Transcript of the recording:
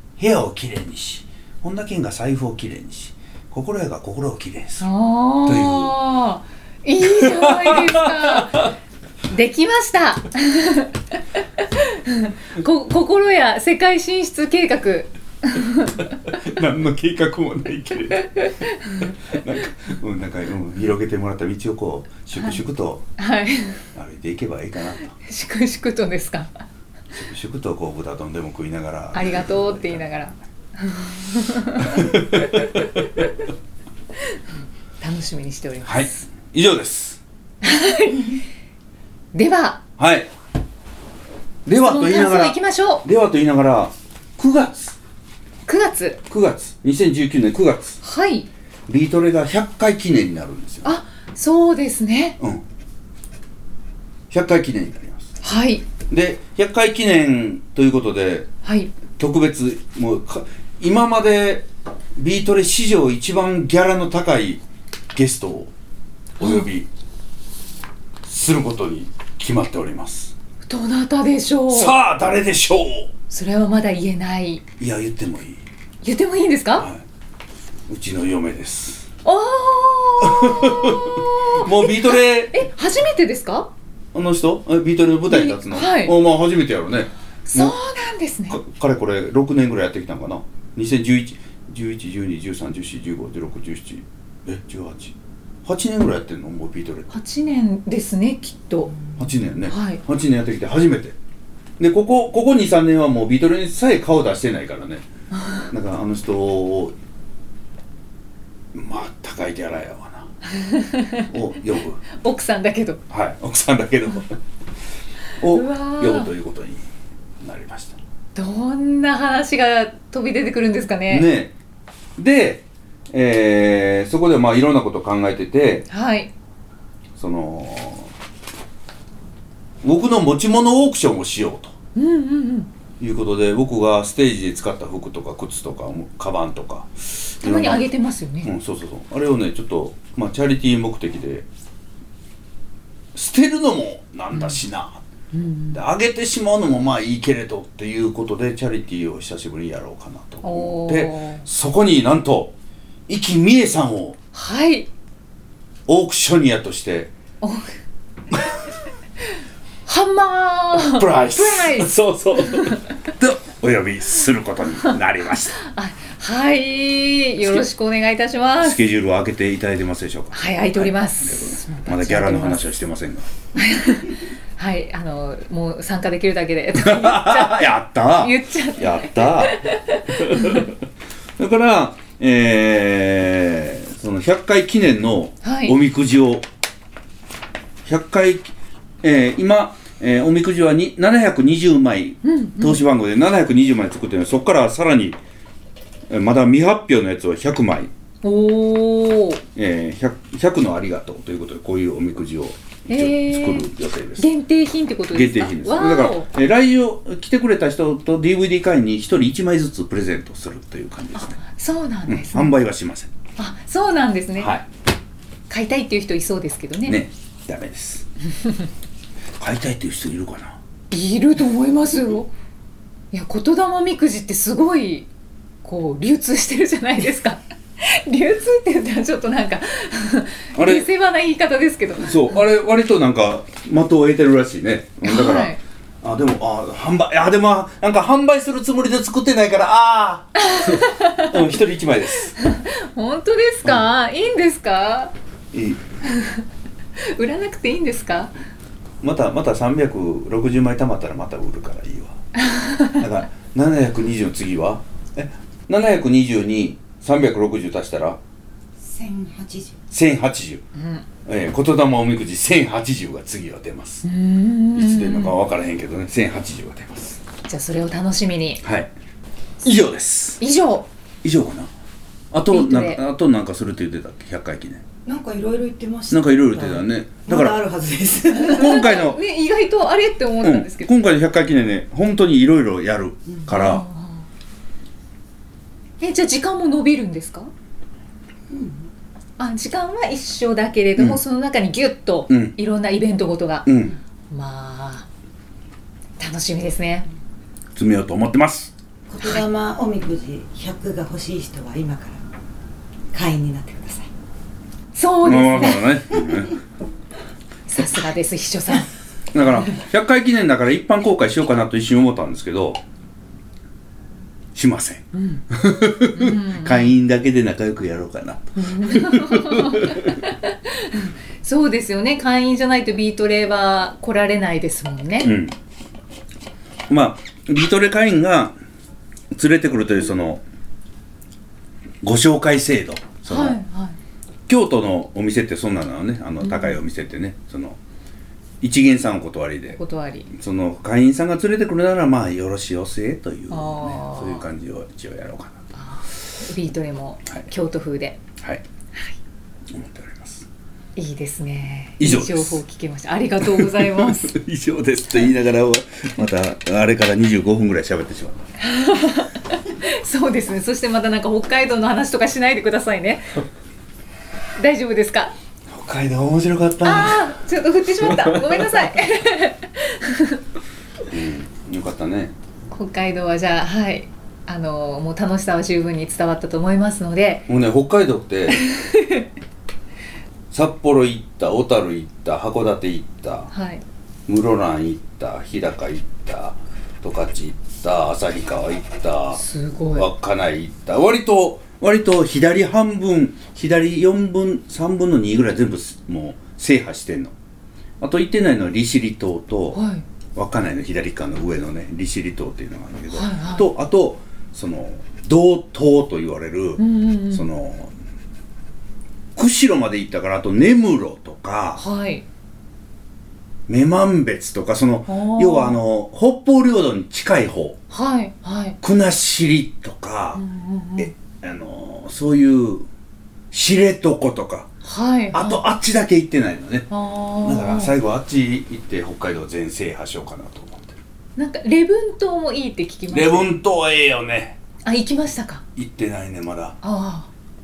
部屋をきれいにし本田健が財布をきれいにし心得が心をきれいにうするああいいじゃないですかできましたこ心や世界進出計画何の計画もないけ れどなんか,、うんなんかうん、広げてもらった道をこう粛々とはい歩いていけばいいかなと粛々とですか粛々とこう豚丼でも食いながらありがとうって言いな がら楽しみにしております、はい以上ですでははい。ではそとの言いな感が想いらき、ましょではと言いながら、9月、う9月9月、2019年9月、はいリートレが100回記念になるんですよ。あそうですねうん。100回記念になります。はいで、100回記念ということで、はい特別、もうか、今までビートレ史上一番ギャラの高いゲストをお呼びすることに決まっております。どなたでしょうさあ、誰でしょそれはまだ言えないういや、言ってもいい。言ってもいいんですかはい、うちの嫁ですおー もうビートレえ初めてですかあの人えビートレの舞台に立つの、はいおまあ初めてやろうねそうなんですねかかれこれ6年ぐらいやってきたんかな201111121314151617え18 8年ぐらいやってんのもうビートレ8年ですねきっと8年ね、はい8年やってきて初めてでここここ23年はもうビートルにさえ顔出してな いからねだからあの人をまあ高いギャラやわな を呼ぶ奥さんだけどはい奥さんだけどを呼うわーぶということになりましたどんな話が飛び出てくるんですかねねで、えーそこでまあいろんなことを考えててはいその僕の持ち物オークションをしようとうんうんうんいうことで僕がステージで使った服とか靴とかカバンとかたまにあげててますよね、うんそうそうそうあれをねちょっとまあチャリティー目的で捨てるのもなんだしな、うんであげてしまうのもまあいいけれどっていうことでチャリティーを久しぶりにやろうかなと思っておーそこになんと壱岐美恵さんをはいオークショニアとしてお ハンマープライスプライス そうそうとお呼びすることになりましたあはいよろしくお願いいたしまスすケジュールを開けていただいてますでしょうかはい開いております、はいまだギャラの話ははしてませんがはいあのもう参加できるだけで やった言っちゃったやった だからえーその100回記念のはいおみくじを、100回、えー今、えーおみくじはに720枚、投資番号で720枚作ってるのでそこからさらにえーまだ未発表のやつを100枚、おおえー 100, 100のありがとうということでこういうおみくじを一応作る予定です、限定品ってことです限定か品です。だわから、ーおえー来場来てくれた人と DVD 会員に1人1枚ずつプレゼントするという感じですね。そうなんうん、ですね、販売はしません。あそうなんですね、は買いたいっていう人いそうですけどい。ねね、ダメ です。買いたいっていう人いるかな。いると思いますよいや言霊みくじってすごいこう流通してるじゃないですか 流通って言ったらちょっとなんかあれ下世話な言い方ですけどそう、あれ割となんか的を得てるらしいね。うんだから。はいあでもあ販売あでもあなんか販売するつもりで作ってないからあ あうん一人一枚です本当ですか、いいんですかいい売らなくていいんですかまたまた360枚貯まったらまた売るからいいわ だから720の次はえ720に360足したら千八十。 1080、んえー言霊おみくじ1080が次は出ます、いつ出るのかは分からへんけどね1080が出ますじゃあそれを楽しみにはい以上です以上以上かなあビとートなでんかあとなんかするって言ってたっけ100回記念なんかいろいろ言ってました。なんかいろいろ言ってたねだまかだあらるはず です。今回のね意外とあれって思ったんですけど、うん、今回の100回記念ね本当にいろいろやるから、えじゃあ時間も伸びるんですか、あ時間は一緒だけれども、うんその中にギュッとうんいろんなイベントごとが、うんまあ楽しみですね詰めようと思ってます言霊おみくじ100が欲しい人は今から会員になってください。そうですまあまあねまあねうんさすがです秘書さんだから100回記念だから一般公開しようかなと一瞬思ったんですけどしません、 会員だけで仲良くやろうかなとそうですよね会員じゃないとビートレは来られないですもんね、うんまあビトレ会員が連れてくるというそのご紹介制度その、はいは京都のお店ってそんなのねあの高いお店ってね、その一元さんお断りいでお断りその会員さんが連れてくるならまあよろしおせという、ねあー、そういう感じを一応やろうかなとビートレもはい京都風で、はい、思っております。いいですね。以上ですいい情報を聞けました。ありがとうございます。 以上ですと言いながらまたあれから25分ぐらい喋ってしまったそうですね。そしてまたなんか北海道の話とかしないでください ね。大丈夫ですか。北海道面白かった、ああ、ちょっと振ってしまった。ごめんなさ い。うん、よかったね北海道はじゃあはい。あのもう楽しさは十分に伝わったと思いますので、もうね北海道って 札幌行った小樽行った函館行ったはい。室蘭行った日高行った十勝行った旭川行ったすごい。稚内行った割と割と左半分左4分3分の2ぐらい全部すもう制覇してんのあと行ってないのは利尻島と、はい。稚内の左側の上のね利尻島っていうのがあるんだけど、はいはいとあとその道東と言われる、うんうんうん。その釧路まで行ったからあと根室とかはい。女満別とかそのあー要はあの北方領土に近い方はいはい。国後とかう、んうんうんえあのそういう知床とかはい。あとあっちだけ行ってないのねああ。だから最後あっち行って北海道全制覇しようかなと思ってるなんかレブン島もいいって聞きました礼文島ええよねあ行きましたか行ってないねまだあ